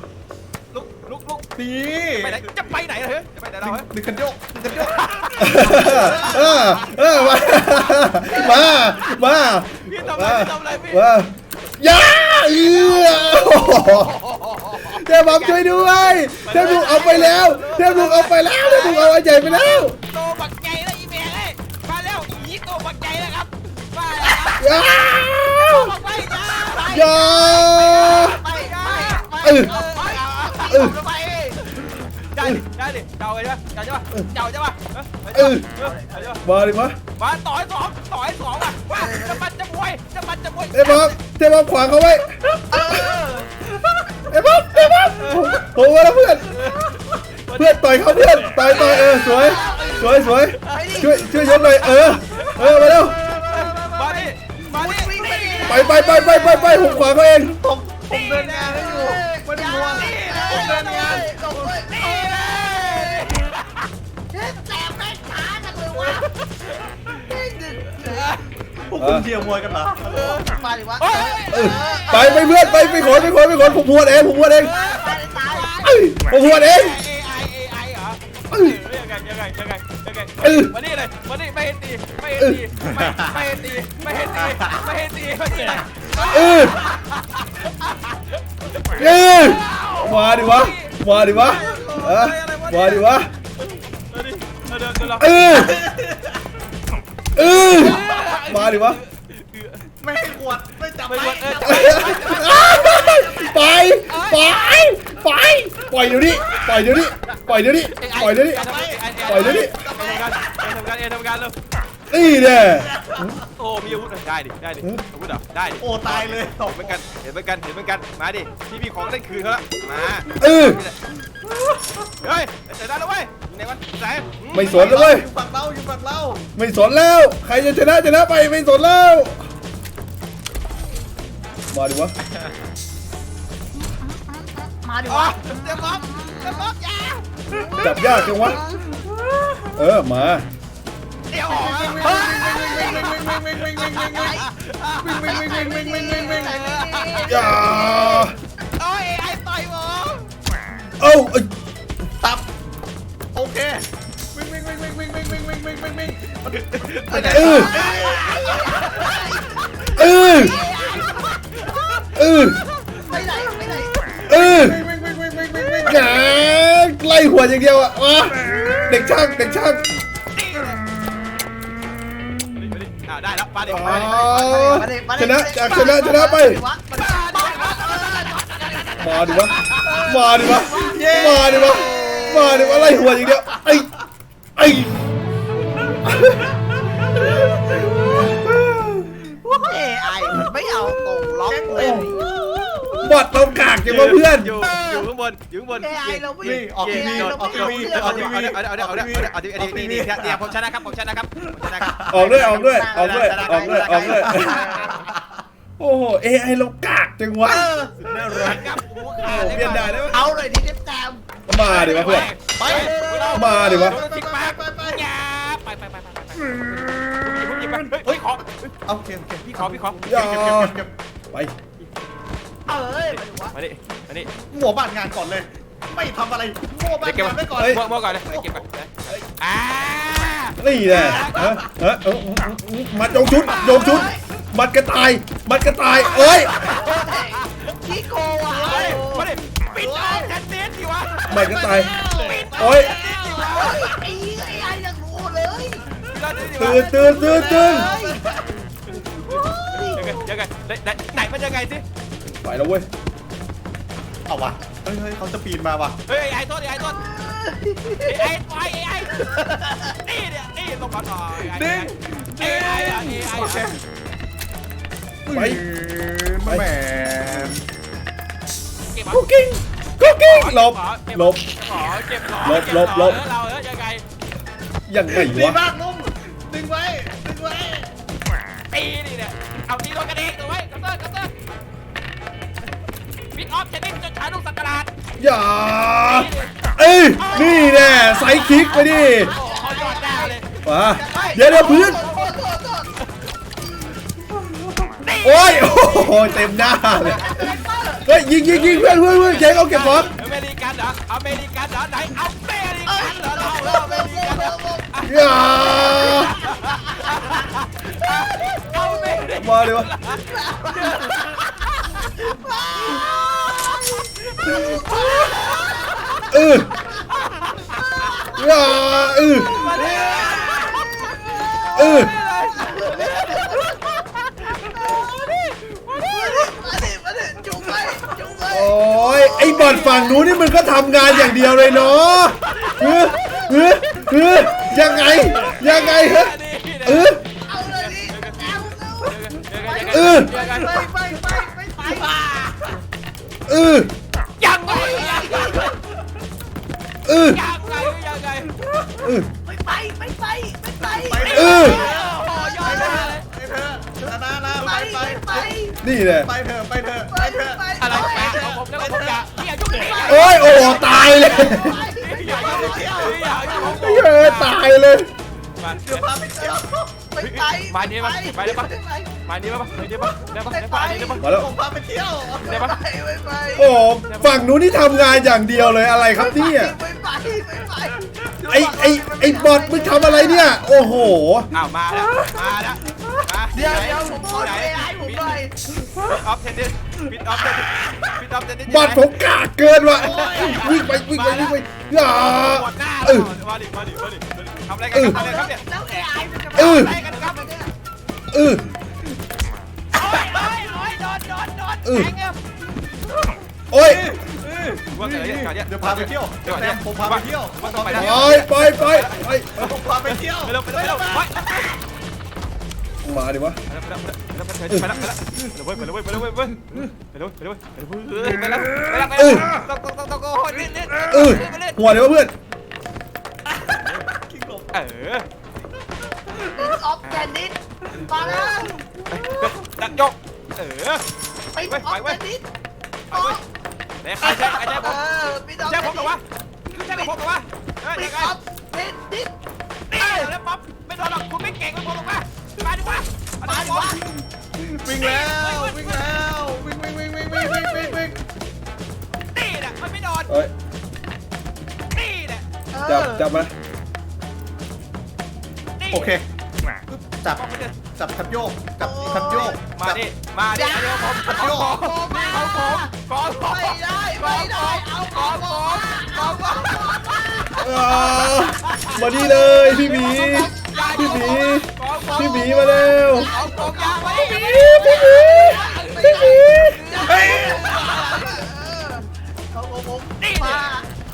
ลุกลุกตีไปไหนจะไปไหนเฮ้ยจะไปไหนเราเฮ้ยดึงกันโยกดึงกันโยกเออเออมามามาพี่ทำอะไรพี่ทำอะไรพี่มาอย่าเอือเทพบับช่วยด้วยเทพบุกเอาไปแล้วเทพบุกเอาไปแล้วเทพบุกเอาไอ้ใหญ่ไปแล้วโตบักใหญ่แล้วอีเมลเลยมาแล้วอีโตบักใหญ่แล้วครับมาแล้วครับอย่าออกไปจ้าไปอย่าไปจ้าไปเออไปเอ เจ้าใช่ปะเจ้าใช่ปะเออเจ้าใช่ปะมาดิมามาต่อยสองต่อยสองอะว่าจะมันจะมวยจะมันจะมวยเทพบับเทพบับขวางเขาไว้เออเทพบับเทพบับผมผมมาแล้วเพื่อนเพื่อนต่อยเขาเพื่อนต่อยต่อยเออสวยสวยสวยช่วยช่วยยกหน่อยเออเออมาเร็วมาดิมาดิไปไปไปไปไปไปผมขวางเขาเองผมผมเดินงานให้อยู่ม่ได้ห่วผมเดินงาน คุณเชียร์มวยกันเหรอมาดิวะเออไปไปเพื่อนไปไปขนไปขนไปขนผมพวดเองผมพวดเองตายตายเอ้ยผมพวดเอง AI AI เหรอเอ้ยยังไงยังไงยังไงยังไงเออมานี่เลยมานี่ไม่เห็นตีไม่เห็นตีไม่ไม่เห็นตีไม่เห็นตีไม่เห็นตีไม่เห็นตีเออเออมาดิวะมาดิวะเออมาดิวะเดี๋ยวเดี๋ยวเดี๋ยวเราเออเออมา ดิวะไม่ให้ขวดไม่จับไปไปหมดเออไปไปไปปล่อยเดี๋ยวนี้ปล่อยเดี๋ยวนี้ปล่อยเดี๋ยวนี้ปล่อยเดี๋ยวนี้ปล่อยเดี๋ยวนี้ทำการทำการเอทำการเลย นี่แน่โอ้มีอาวุธได้ดิได้ดิอาวุธเหรอได้ดิโอ้ตายเลยตกเหมือนกันเห็นเหมือนกันเห็นเหมือนกันมาดิพี่มีของเล่นคืนเขาละมาเออเฮ้ยเสร็จแล้วเว้ยไหนวะไหนไม่สนแล้วเว้ยอยู่ฝั่งเราอยู่ฝั่งเราไม่สนแล้ว ใครจะชนะชนะไปไม่สนแล้วมาดิวะมาดิอ๋อวะเดี๋ยวม็อบเดี๋ยวม็อบยาจับยากจังวะเออมา เดี๋ยววิ่งวิ่งวิ่งวิ่งวิ่งวิ่งวิ่งวิ่งวิ่งวิ่งวิ่งวิ่งวิ่งวิ่งวิ่งวิ่งวิ่งอย่าโอ้ยอ้าเอ้ตับโอเควิ่งวิ่งวิ่งวิ่งวิ่งวิ่งวิ่งวิ่งวิ่งวิ่งวิ่งเออเออเออไปไหนไปไหนเออวิ่งวิ่งวิ่งวิ่งวิ่งวิ่งวิ่งแหงไล่หัวอย่างเดียวอะเด็กช่างเด็กช่าง ได้แล้วมาดิอ๋อมาดิชนะจากชนะชนะไป มาดิวะ มาดิวะ มาดิวะ มาดิวะไล่หัวอย่างเดียว ไอ้ไอ้เอ้ไอไม่เอาตรงล็อกเลย บอดเรากากจังวะเพื่อน อยู่อยู่ข้างบนอยู่ข้างบนเอ้ไอเราไม่นี่ออกทีวีออกทีวีเอาออกดิทีวีเอาดิเอาดิเอาดิเอาดิเอาดินี่นี่เดี๋ยวผมชนะครับผมชนะครับผมชนะครับออกด้วยออกด้วยออกด้วยออกด้วยออกด้วยโอ้โหเอไอเรากากจังวะน่ารักครับโอ้โหโอ้โหเปลี่ยนได้แล้วเอาเลยที่เต็มแต้มมาดิวะเพื่อนไปมาดิวะทิกปากยาไปไปไปไปไปเฮ้ยขอเอาเก็บเก็บพี่ขอพี่ขออย่าเก็บเก็บเก็บไป เอ้ยมาดูวะมาดิมาดิหัวบ้านงานก่อนเลย ไม่ทำอะไรหัวบ้านเก็บงานไว้ก่อนมั่วมั่วก่อนเลยเก็บก่อนอ่านี่แหละฮะฮะเออมาโยงชุดโยงชุด มัดกระต่าย มัดกระต่าย เอ้ย ขี้โกวะเฮ้ยมาดิปิดออกจัดเน็ตดิวะมัดกระต่าย โอ้ยไอ้ไอ้ไอ้ยังรู้เลยตื่นตื่นตื่นตื่นยังไงยังไงไหนมันยังไงสิ ไปแล้วเว้ย เอาวะเฮ้ยเฮ้ยเขาจะปีนมาว่ะเฮ้ยไอ้ต้นไอ้ต้นไอ้ไอ้ไอ้นี่เนี่ยนี่ลงมาหน่อยไอ้ไอ้ไอ้ไอ้ไอ้โอเคไปไปแหมเก็บกุ๊กกิ้งกุ๊กกิ้งหลบหลบขอเก็บหลอลบลบลบเราเออยังไงยังไงดีวะมากลุงดึงไว้ดึงไว้ตีนี่เนี่ยเอาตีโดนกระดิ่งตัวไว้กัตเตอร์กัตเตอร์ปิด ออฟจะดิ้นจนฉายลูกสักการาดอย่าเอ้ยนี่แน่ไซส์คิกไปดิโอ้โหยอดแน่เลยมาเดี๋ยวเดี๋ยวเพื่อนโทษโทษโทษโอ้ยโอ้โหเต็มหน้าเลยเฮ้ยยิงยิงยิงเพื่อนเพื่อนเพื่อนเค้กเอาเก็บของอเมริกันเหรออเมริกันเหรอไหนอเมริกันเหรอเราเหรออเมริกันเหรออย่าเอาเมริกันมาดิวะ เอออย่าเออเออจุกไปจุกไปโอ้ยไอ้บอดฝั่งนู้นนี่มันก็ทำงานอย่างเดียวเลยเนาะเออเออเออยังไงยังไงฮะเออเอาเลยดิเอาเออไปไปไปไปเออ เออยังไงยังไงเออไม่ไปไม่ไปไม่ไปไปเออโอ้ยอดเลยไปเถอะชนะนะไปไปไปไปนี่แหละไปเถอะไปเถอะไปไปเถอะไปอะไรแปลกของผมแล้วผมอยากอยากยุ่งเลยโอ้ยโอ้ตายเลยอยากยุ่งอยากยุ่งเฮ้ยตายเลยมาเดี๋ยวพาไปเที่ยว ไปไปมานี่ปะไปได้ปะมานี่ได้ปะได้ปะได้ปะได้ปะได้ปะมาแล้ว ผมพาไปเที่ยวได้ปะไปไปไปโอ้ฝั่งนู้นนี่ทำงานอย่างเดียวเลยอะไรครับเนี่ย ไปไปไปไปไอไอไอบอทมึงทำอะไรเนี่ย โอ้โห อ้าวมาแล้วมาแล้วมาเดี๋ยวเดี๋ยวผมพูดไหนไอ้ไอ้ผมหน่อยปิดออฟเทนนิสปิดออฟเทนนิสปิดออฟเทนนิสบอทผมกากเกินว่ะวิ่งไปวิ่งไปวิ่งไปอย่าปวดหน้าเออมาดิมาดิมาดิ ทำอะไรกันทำอะไรครับเนี่ยแล้วไอ้ไอ้มันจะเอออะไรกันครับเนี่ยเออโอ้ยโอ้ยโอ้ยโดนโดนโดนเออแทงเงี้ยโอ้ยว่าไงเนี่ยก่อนเนี่ยเดี๋ยวพาไปเที่ยวเดี๋ยวก่อนแซเนี่ยมผมพาไปเที่ยวว่าต้องไปไปนะไปไปไปผมพาไปเที่ยวไปเร็วไปเร็วไปเร็วไปมาดิวะไปแล้วไปแล้วไปแล้วไปแล้วไปแล้วไปแล้วไปแล้วไปแล้วไปแล้วไปแล้วไปแล้วไปแล้วไปแล้วไปแล้วต้องต้องต้องต้องโอ้ยนี่นี่เออหัวเดี๋ยวเพื่อนคิงกบ เออดิสออฟแทนนิสมาแล้วดักยกเออไปออฟแทนนิสไปเว้ยไหนใครใช่ใครใช่เอผมอปิดออฟใช่ผมหรอวะใช่ผมหรอวะเฮ้ยปิยัดงไงออฟแทนนิสนี่แล้วป๊อปไม่โดนหรอกคุณไม่เก่งไม่พอหรอกมามาดิวะมาดิวะวิ่งแล้ววิ่งแล้ววิ่งวิ่งวิ่งวิ่งวิ่งวิ่งวิ่งวิ่งนี่แหละมันไม่โดนเอ้ยจับจับมา โอเคจับจับทับโยกจับทับโยกมาดิ มาดิเดี๋ยวผมเอาของนี่เอาของของของไม่ได้ ไม่ได้ เอาของของของของอ่ามาดีเลยพี่หมีพี่หมีพี่หมีมาเร็วเอาของยาไว้พี่หมีพี่หมีพี่หมีเฮ้ยเอาของผมนี่มา